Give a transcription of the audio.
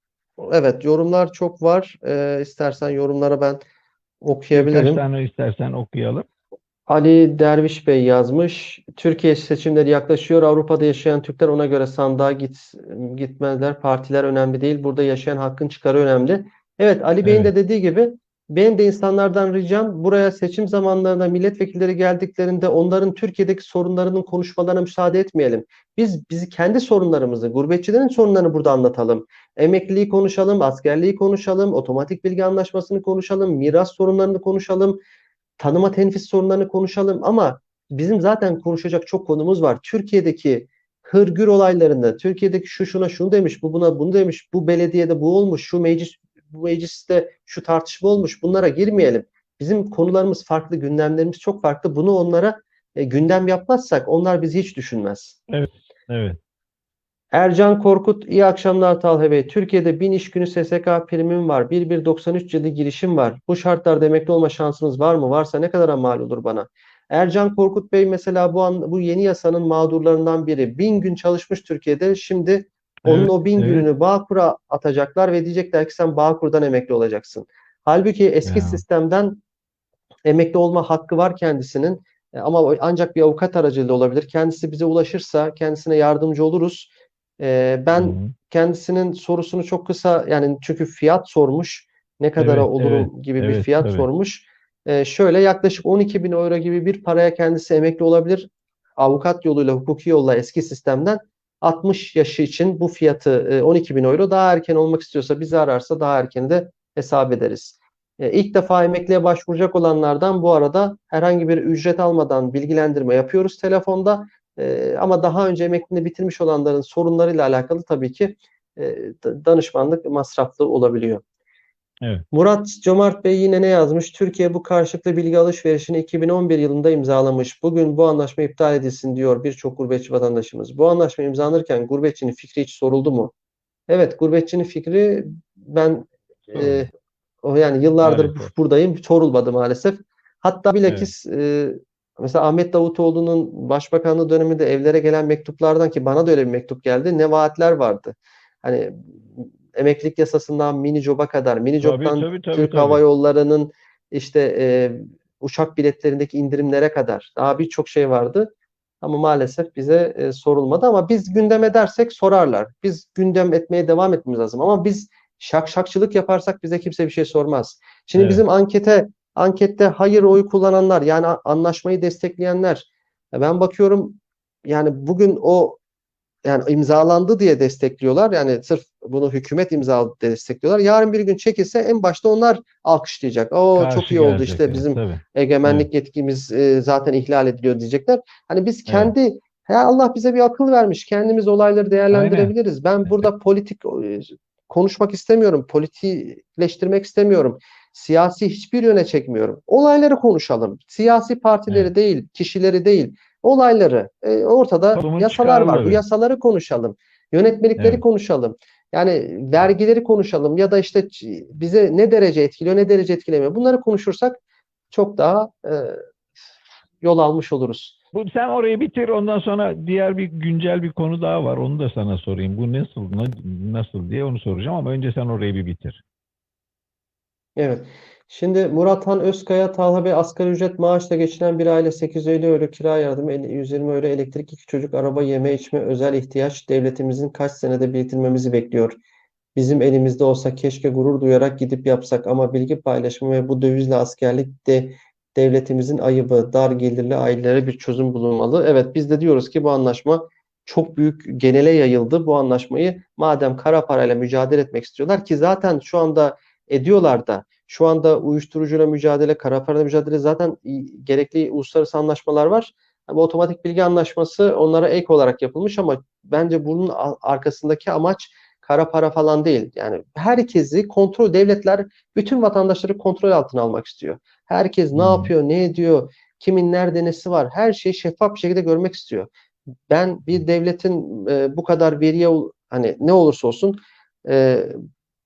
Evet, yorumlar çok var. Ee, istersen yorumlara ben Birkaç okuyabilirim. tane istersen okuyalım. Ali Derviş Bey yazmış. Türkiye seçimleri yaklaşıyor. Avrupa'da yaşayan Türkler ona göre sandığa git, gitmezler. Partiler önemli değil. Burada yaşayan hakkın çıkarı önemli. Evet, Ali Bey'in de Evet. dediği gibi benim de insanlardan ricam buraya seçim zamanlarında milletvekilleri geldiklerinde onların Türkiye'deki sorunlarının konuşmalarına müsaade etmeyelim. Biz bizi kendi sorunlarımızı, gurbetçilerin sorunlarını burada anlatalım. Emekliliği konuşalım, askerliği konuşalım, otomatik bilgi anlaşmasını konuşalım, miras sorunlarını konuşalım, tanıma tenfis sorunlarını konuşalım ama bizim zaten konuşacak çok konumuz var. Türkiye'deki hırgür olaylarını, Türkiye'deki şu şuna şunu demiş, bu buna bunu demiş, bu belediyede bu olmuş, şu meclis bu mecliste şu tartışma olmuş. Bunlara girmeyelim. Bizim konularımız farklı, gündemlerimiz çok farklı. Bunu onlara e, gündem yapmazsak onlar bizi hiç düşünmez. Evet. Ercan Korkut, iyi akşamlar Talha Bey. Türkiye'de 1000 iş günü SSK primim var. 1193 yılı girişim var. Bu şartlarda emekli olma şansınız var mı? Varsa ne kadara mal olur bana? Ercan Korkut Bey mesela bu an, bu yeni yasanın mağdurlarından biri. 1000 gün çalışmış Türkiye'de. Şimdi onun Evet, o 1000 evet. gününü Bağkur'a atacaklar ve diyecekler ki sen Bağkur'dan emekli olacaksın. Halbuki eski Ya. sistemden emekli olma hakkı var kendisinin. E, Ama ancak bir avukat aracılığıyla olabilir. Kendisi bize ulaşırsa kendisine yardımcı oluruz. E, ben Hı hı. kendisinin sorusunu çok kısa yani çünkü fiyat sormuş. Ne kadara Evet, olurum gibi bir evet, fiyat tabii. sormuş. E, şöyle yaklaşık 12 bin euro gibi bir paraya kendisi emekli olabilir. Avukat yoluyla, hukuki yolla eski sistemden 60 yaşı için bu fiyatı e, 12 bin euro daha erken olmak istiyorsa bizi ararsa daha erken de hesap ederiz. E, İlk defa emekliye başvuracak olanlardan bu arada herhangi bir ücret almadan bilgilendirme yapıyoruz telefonda. E, ama daha önce emekliliğini bitirmiş olanların sorunlarıyla alakalı tabii ki e, da- danışmanlık masraflı olabiliyor. Evet. Murat Cömert Bey yine ne yazmış? Türkiye bu karşılıklı bilgi alışverişini 2011 yılında imzalamış. Bugün bu anlaşma iptal edilsin diyor birçok gurbetçi vatandaşımız. Bu anlaşma imzalanırken gurbetçinin fikri hiç soruldu mu? Evet, gurbetçinin fikri ben e, o yani yıllardır Maalesef. buradayım sorulmadı maalesef. Hatta bilakis e, mesela Ahmet Davutoğlu'nun başbakanlığı döneminde evlere gelen mektuplardan ki bana da öyle bir mektup geldi. Ne vaatler vardı. Hani emeklilik yasasından mini job'a kadar, mini job'tan tabii, tabii, Türk tabii. Hava Yolları'nın işte e, uçak biletlerindeki indirimlere kadar daha birçok şey vardı. Ama maalesef bize e, sorulmadı ama biz gündem edersek sorarlar. Biz gündem etmeye devam etmemiz lazım ama biz şak şakçılık yaparsak bize kimse bir şey sormaz. Şimdi Evet. bizim ankete ankette hayır oyu kullananlar yani anlaşmayı destekleyenler ya ben bakıyorum yani bugün o yani imzalandı diye destekliyorlar. Yani sırf bunu hükümet imzaladı diye destekliyorlar. Yarın bir gün çekilse en başta onlar alkışlayacak. O çok iyi oldu işte evet, bizim tabii. egemenlik yetkimiz e, zaten ihlal ediliyor diyecekler. Hani biz Evet. kendi ya Allah bize bir akıl vermiş. Kendimiz olayları değerlendirebiliriz. Ben burada politik e, konuşmak istemiyorum. Politikleştirmek istemiyorum. Siyasi hiçbir yöne çekmiyorum. Olayları konuşalım. Siyasi partileri Evet. değil, kişileri değil. Olayları. E, ortada Toplumun yasalar var. Bu yasaları konuşalım. Yönetmelikleri Evet. konuşalım. Yani vergileri konuşalım ya da işte bize ne derece etkiliyor, ne derece etkilemiyor. Bunları konuşursak çok daha e, yol almış oluruz. Bu sen orayı bitir ondan sonra diğer bir güncel bir konu daha var. Onu da sana sorayım. Bu nasıl na- nasıl diye onu soracağım ama önce sen orayı bir bitir. Evet. Şimdi Murathan Özkaya, Talha Bey asgari ücret maaşla geçinen bir aile 850 euro kira yardımı, 50 120 euro elektrik, iki çocuk, araba, yeme içme, özel ihtiyaç devletimizin kaç senede bitirmemizi bekliyor. Bizim elimizde olsa keşke gurur duyarak gidip yapsak ama bilgi paylaşımı ve bu dövizle askerlik de devletimizin ayıbı, dar gelirli ailelere bir çözüm bulunmalı. Evet biz de diyoruz ki bu anlaşma çok büyük genele yayıldı. Bu anlaşmayı madem kara parayla mücadele etmek istiyorlar ki zaten şu anda ediyorlar da şu anda uyuşturucuyla mücadele, kara parayla mücadele zaten gerekli uluslararası anlaşmalar var. Bu otomatik bilgi anlaşması onlara ek olarak yapılmış ama bence bunun arkasındaki amaç kara para falan değil. Yani herkesi kontrol, devletler bütün vatandaşları kontrol altına almak istiyor. Herkes ne yapıyor, ne ediyor, kimin nerede nesi var, her şeyi şeffaf bir şekilde görmek istiyor. Ben bir devletin e, bu kadar veriye hani ne olursa olsun e,